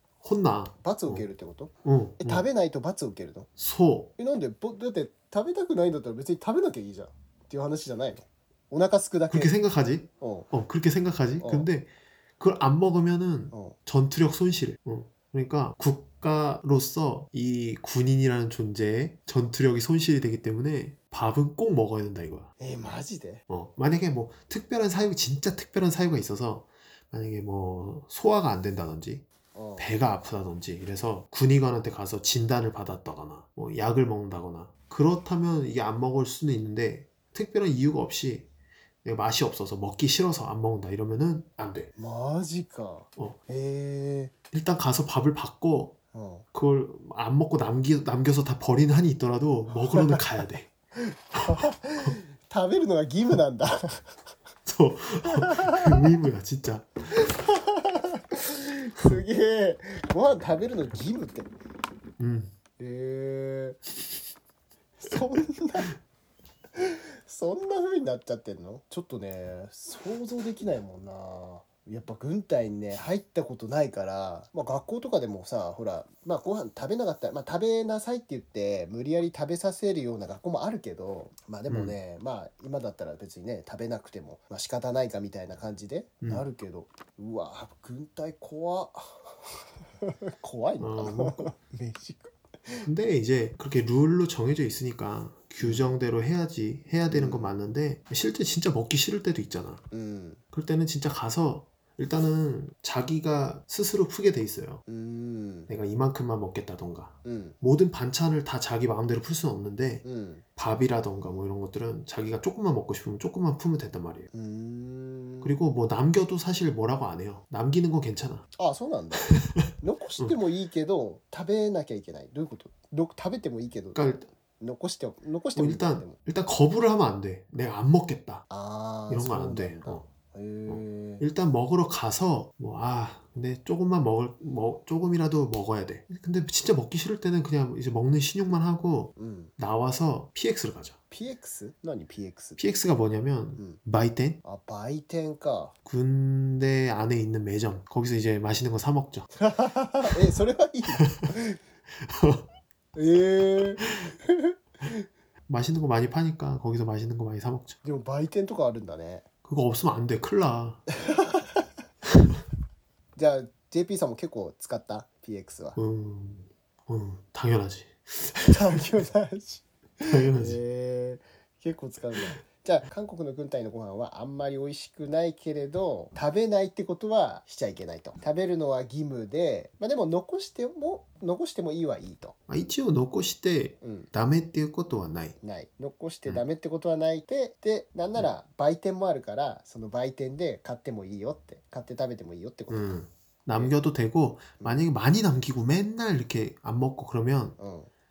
혼나. 罰を受けるってこと、 응. え 응. 食べないと罰を受けるの 소. えなんでぼだって食べたくないんだったら別に食べなきゃいいじゃんっていう話じゃないのお腹すくだけ 그렇게 생각하지? うんうん 어 그렇게 생각하지? 어. 근데 그걸 안 먹으면은 お 전투력 손실. 어. 그러니까 국가로서 이 군인이라는 존재의 전투력이 손실이 되기 때문에 밥은 꼭 먹어야 된다 이거야. えー、マジで 어. 만약에 뭐 특별한 사유, 진짜 특별한 사유가 있어서 만약에 뭐 소화가 안 된다든지 うん 배가 아프다든지 이래서 군의관한테 가서 진단을 받았다거나 뭐 약을 먹는다거나 그렇다면 이게 안 먹을 수는 있는데 특별한 이유가 없이 내가 맛이 없어서 먹기 싫어서 안 먹는다 이러면은 안 돼. マジかおへえ 일단 가서 밥을 받고 うん 그걸 안 먹고 남기, 남겨서 다 버리는 한이 있더라도 먹으러는 가야 돼. 食べるのが義務なんだ 저 의무야 진짜. すげえご飯食べるの義務ってへ 음. えそんな そんな風になっちゃってんのちょっとね想像できないもんなやっぱ軍隊にね入ったことないから、まあ、学校とかでもさほら、まあ、ご飯食べなかったら、まあ、食べなさいって言って無理やり食べさせるような学校もあるけどまあでもね、まあ今だったら別にね食べなくても、まあ、仕方ないかみたいな感じでうんなるけど、うわ軍隊怖っ 怖いのかな、あも飯食う 어, 뭐. 근데 이제 그렇게 룰로 정해져 있으니까 규정대로 해야지 해야 되는 건 맞는데 실제 진짜 먹기 싫을 때도 있잖아. うん 그럴 때는 진짜 가서 일단은 자기가 스스로 푸게 돼 있어요. うん 내가 이만큼만 먹겠다던가 うん 모든 반찬을 다 자기 마음대로 풀 수는 없는데 うん、 밥이라던가 뭐 이런 것들은 자기가 조금만 먹고 싶으면 조금만 풀면 된단 말이에요. うーん 그리고 뭐 남겨도 사실 뭐라고 안 해요. 남기는 건 괜찮아. あそう なんだ残してもいいけど食べなきゃいけないどういうことど食べてもいいけど 그러니까 일- 残してお残して 뭐 もいいけど 일단 일단 거부를 하면 안 돼. 내가 안 먹겠다. ああ 이런 건 안 돼. 어. へえ 일단 먹으러 가서 뭐 아 근데 조금만 먹을 뭐 조금이라도 먹어야 돼. 근데 진짜 먹기 싫을 때는 그냥 이제 먹는 신용만 하고 うん、 나와서 PX를 가자. PX? 何 PX? PX가 うん 뭐냐면 마이텐 あ売店か 군대 안에 있는 매점 거기서 이제 맛있는 거 사 먹죠. えそれはいい のえー、 맛있는 거 많이 파니까 거기서 맛있는 거 많이 사 먹죠. でも売店とかあるんだね 그거 없으면 안 돼. 큰일 나. じゃあ JP さんも結構使った PX は 음, 음 당연하지. 大丈夫だし 네. 당연하지. へえ結構使うんだじゃあ韓国の軍隊のご飯はあんまり美味しくないけれど食べないってことはしちゃいけないと食べるのは義務で、まあ、でも残しても残してもいいはいいと、 아, 이치오 놓고 시대 うん、 남의 띄고 또한 나이. ない残してダメってことはないででなんなら売店もあるからその売店で買ってもいいよって買って食べてもいいよってこと、 음. 남겨도 되고 만약에 많이 남기고 맨날 이렇게 안 먹고 그러면 うん